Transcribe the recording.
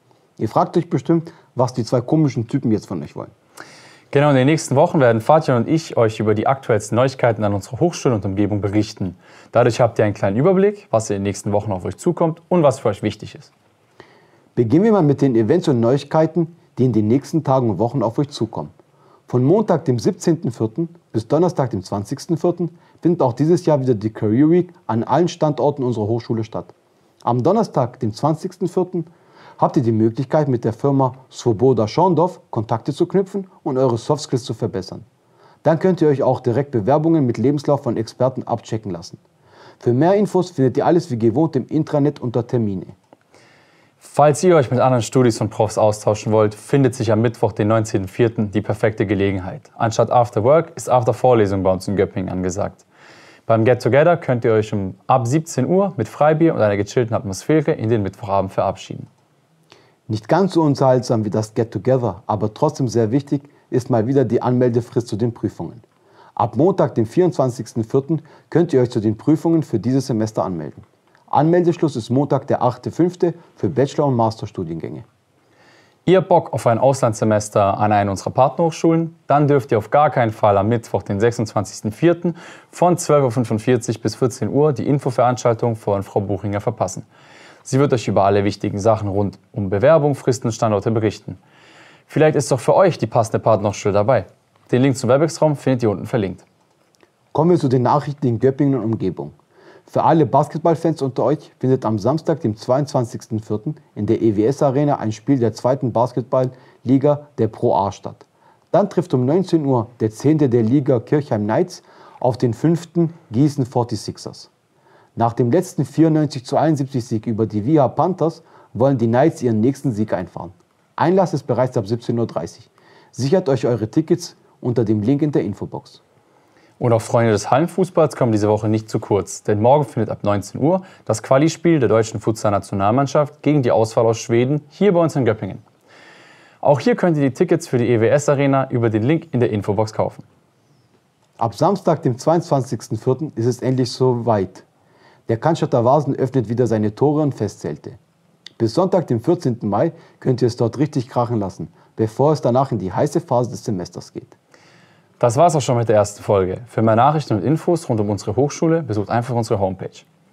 Ihr fragt euch bestimmt, was die zwei komischen Typen jetzt von euch wollen. Genau, in den nächsten Wochen werden Fatih und ich euch über die aktuellsten Neuigkeiten an unserer Hochschule und Umgebung berichten. Dadurch habt ihr einen kleinen Überblick, was in den nächsten Wochen auf euch zukommt und was für euch wichtig ist. Beginnen wir mal mit den Events und Neuigkeiten, die in den nächsten Tagen und Wochen auf euch zukommen. Von Montag, dem 17.04. bis Donnerstag, dem 20.04. findet auch dieses Jahr wieder die Career Week an allen Standorten unserer Hochschule statt. Am Donnerstag, dem 20.04. habt ihr die Möglichkeit, mit der Firma Svoboda Schorndorf Kontakte zu knüpfen und eure Soft Skills zu verbessern. Dann könnt ihr euch auch direkt Bewerbungen mit Lebenslauf von Experten abchecken lassen. Für mehr Infos findet ihr alles wie gewohnt im Intranet unter Termine. Falls ihr euch mit anderen Studis und Profs austauschen wollt, findet sich am Mittwoch, den 19.04. die perfekte Gelegenheit. Anstatt After Work ist After Vorlesung bei uns in Göppingen angesagt. Beim Get Together könnt ihr euch um ab 17 Uhr mit Freibier und einer gechillten Atmosphäre in den Mittwochabend verabschieden. Nicht ganz so unterhaltsam wie das Get Together, aber trotzdem sehr wichtig, ist mal wieder die Anmeldefrist zu den Prüfungen. Ab Montag, dem 24.04., könnt ihr euch zu den Prüfungen für dieses Semester anmelden. Anmeldeschluss ist Montag, der 8.5. für Bachelor- und Masterstudiengänge. Ihr Bock auf ein Auslandssemester an einer unserer Partnerhochschulen? Dann dürft ihr auf gar keinen Fall am Mittwoch, den 26.04. von 12.45 Uhr bis 14 Uhr die Infoveranstaltung von Frau Buchinger verpassen. Sie wird euch über alle wichtigen Sachen rund um Bewerbung, Fristen und Standorte berichten. Vielleicht ist doch für euch die passende Partnerhochschule dabei. Den Link zum Webex-Raum findet ihr unten verlinkt. Kommen wir zu den Nachrichten in Göppingen und Umgebung. Für alle Basketballfans unter euch findet am Samstag, dem 22.04. in der EWS Arena ein Spiel der zweiten Basketballliga der Pro A statt. Dann trifft um 19 Uhr der 10. der Liga Kirchheim Knights auf den 5. Gießen 46ers. Nach dem letzten 94 zu 71 Sieg über die Via Panthers wollen die Knights ihren nächsten Sieg einfahren. Einlass ist bereits ab 17.30 Uhr. Sichert euch eure Tickets unter dem Link in der Infobox. Und auch Freunde des Hallenfußballs kommen diese Woche nicht zu kurz, denn morgen findet ab 19 Uhr das Quali-Spiel der deutschen Futsal-Nationalmannschaft gegen die Auswahl aus Schweden hier bei uns in Göppingen. Auch hier könnt ihr die Tickets für die EWS-Arena über den Link in der Infobox kaufen. Ab Samstag, dem 22.04. ist es endlich soweit. Der Cannstatter Vasen öffnet wieder seine Tore und Festzelte. Bis Sonntag, dem 14. Mai, könnt ihr es dort richtig krachen lassen, bevor es danach in die heiße Phase des Semesters geht. Das war's auch schon mit der ersten Folge. Für mehr Nachrichten und Infos rund um unsere Hochschule besucht einfach unsere Homepage.